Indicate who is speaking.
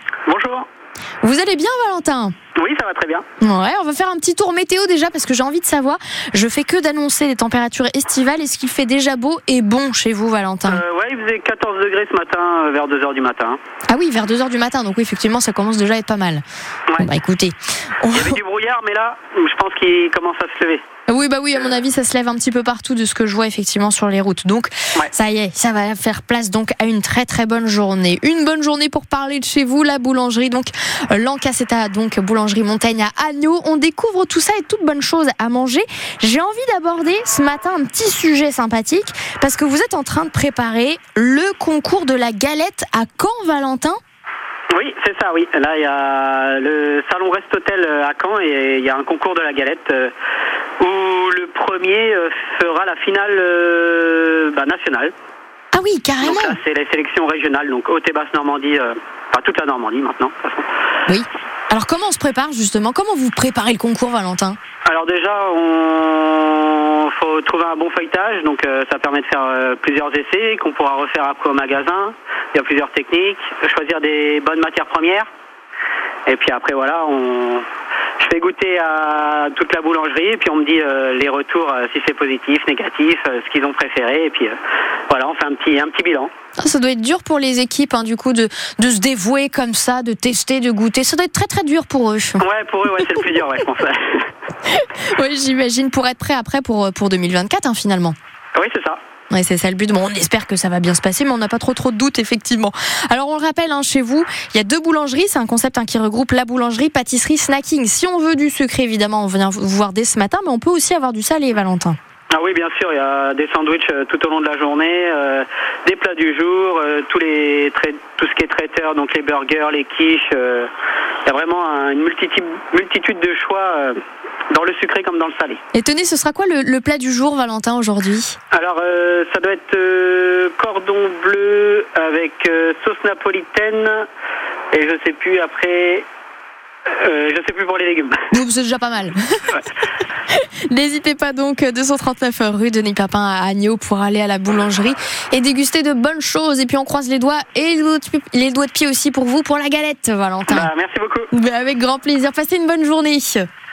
Speaker 1: Bonjour.
Speaker 2: Vous allez bien Valentin
Speaker 1: Oui, ça va très bien.
Speaker 2: Ouais, on va faire un petit tour météo déjà parce que j'ai envie de savoir, je fais que d'annoncer les températures estivales, est-ce qu'il fait déjà beau et bon chez vous Valentin
Speaker 1: Euh, ouais, il faisait 14 degrés ce matin, euh, vers 2 heures du matin.
Speaker 2: Ah oui, vers 2h du matin, donc oui effectivement ça commence déjà à être pas mal.
Speaker 1: Ouais.
Speaker 2: Bon, bah écoutez, on-
Speaker 1: Il y avait du brouillard, mais là, je pense qu'il commence à se lever.
Speaker 2: Oui, bah oui, à mon avis, ça se lève un petit peu partout de ce que je vois effectivement sur les routes. Donc,
Speaker 1: Ouais.
Speaker 2: ça y est, ça va faire place donc à une très très bonne journée. Une bonne journée pour parler de chez vous, la boulangerie. Donc, euh, l'Encasseta, donc boulangerie Montaigne à Agneau. On découvre tout ça et toutes bonnes choses à manger. J'ai envie d'aborder ce matin un petit sujet sympathique parce que vous êtes en train de préparer le concours de la galette à Caen, Valentin.
Speaker 1: Oui, c'est ça, oui. Là, il y a le salon Rest Hôtel euh, à Caen et il y a un concours de la galette euh, où le premier euh, fera la finale euh, bah, nationale.
Speaker 2: Ah oui, carrément.
Speaker 1: Donc là, c'est les sélections régionales, donc haute et basse Normandie, euh, enfin toute la Normandie maintenant. de toute façon.
Speaker 2: Oui. Alors, comment on se prépare justement Comment vous préparez le concours, Valentin
Speaker 1: Alors déjà, on faut trouver un bon feuilletage, donc euh, ça permet de faire euh, plusieurs essais qu'on pourra refaire après au magasin. Il y a plusieurs techniques, choisir des bonnes matières premières. Et puis après, voilà, on... je fais goûter à toute la boulangerie et puis on me dit euh, les retours, euh, si c'est positif, négatif, euh, ce qu'ils ont préféré. Et puis euh, voilà, on fait un petit, un petit bilan.
Speaker 2: Ah, Ça doit être dur pour les équipes, hein, du coup, de, de se dévouer comme ça, de tester, de goûter. Ça doit être très très dur pour eux.
Speaker 1: Ouais, pour eux, ouais, c'est le plus dur, ouais, je pense.
Speaker 2: Oui, j'imagine, pour être prêt après pour, pour 2024, hein, finalement.
Speaker 1: oui, c'est ça.
Speaker 2: Ouais, c'est ça le but. Bon, on espère que ça va bien se passer, mais on n'a pas trop trop de doutes, effectivement. Alors, on le rappelle, hein, chez vous, il y a deux boulangeries. C'est un concept hein, qui regroupe la boulangerie, pâtisserie, snacking. Si on veut du sucré, évidemment, on vient vous voir dès ce matin, mais on peut aussi avoir du salé, Valentin.
Speaker 1: Ah oui, bien sûr, il y a des sandwichs euh, tout au long de la journée, euh, des plats du jour, euh, tous les trai- tout ce qui est traiteur, donc les burgers, les quiches. euh, il y a vraiment un- une multitude, multitude de choix euh, dans le sucré comme dans le salé.
Speaker 2: Et tenez, ce sera quoi le, le plat du jour, Valentin, aujourd'hui
Speaker 1: Alors, euh, ça doit être euh, cordon bleu avec euh, sauce napolitaine et je sais plus après. euh, je sais plus pour les légumes.
Speaker 2: Bon, c'est déjà pas mal. N'hésitez pas donc, euh, 239 rue Denis Papin à Agneau pour aller à la boulangerie et déguster de bonnes choses. Et puis on croise les doigts et les doigts de pi- les doigts de pied aussi pour vous, pour la galette, Valentin.
Speaker 1: Bah, merci beaucoup.
Speaker 2: Mais avec grand plaisir. Passez une bonne journée.
Speaker 1: Merci.